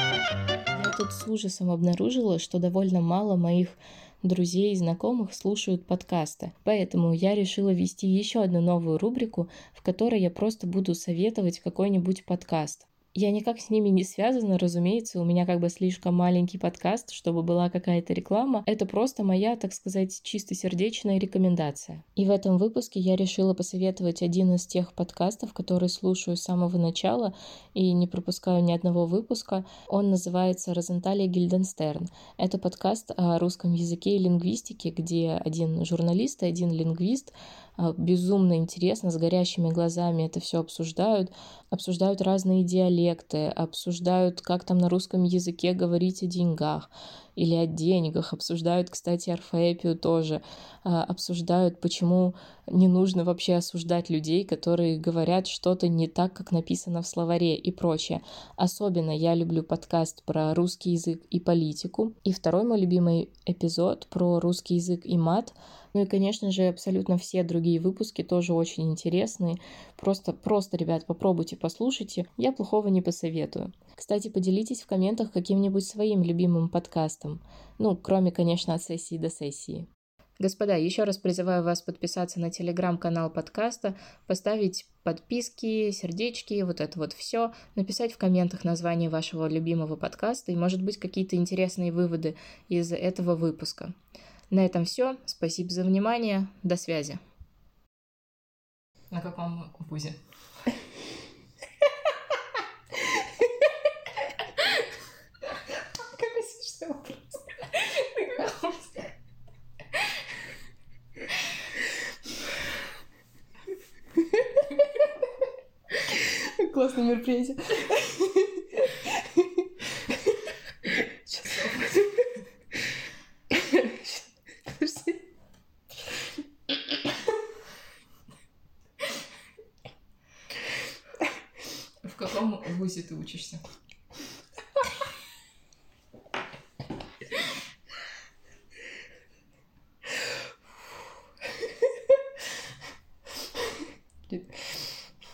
тут с ужасом обнаружила, что довольно мало моих друзей и знакомых слушают подкасты. Поэтому я решила вести еще одну новую рубрику, в которой я просто буду советовать какой-нибудь подкаст. Я никак с ними не связана, разумеется, у меня как бы слишком маленький подкаст, чтобы была какая-то реклама. Это просто моя, так сказать, чистосердечная рекомендация. И в этом выпуске я решила посоветовать один из тех подкастов, которые слушаю с самого начала и не пропускаю ни одного выпуска. Он называется «Розенталия Гильденстерн». Это подкаст о русском языке и лингвистике, где один журналист и один лингвист безумно интересно, с горящими глазами это все обсуждают, обсуждают разные диалекты, обсуждают, как там на русском языке говорить о деньгах или о деньгах, обсуждают, кстати, орфоэпию тоже, а, обсуждают, почему не нужно вообще осуждать людей, которые говорят что-то не так, как написано в словаре и прочее. Особенно я люблю подкаст про русский язык и политику. И второй мой любимый эпизод про русский язык и мат — ну и, конечно же, абсолютно все другие выпуски тоже очень интересные. Просто, просто, ребят, попробуйте, послушайте. Я плохого не посоветую. Кстати, поделитесь в комментах каким-нибудь своим любимым подкастом. Ну, кроме, конечно, от сессии до сессии. Господа, еще раз призываю вас подписаться на телеграм-канал подкаста, поставить подписки, сердечки, вот это вот все, написать в комментах название вашего любимого подкаста и, может быть, какие-то интересные выводы из этого выпуска. На этом все. Спасибо за внимание. До связи. На каком вузе? Какой смешной вопрос. Классное мероприятие. Ты учишься?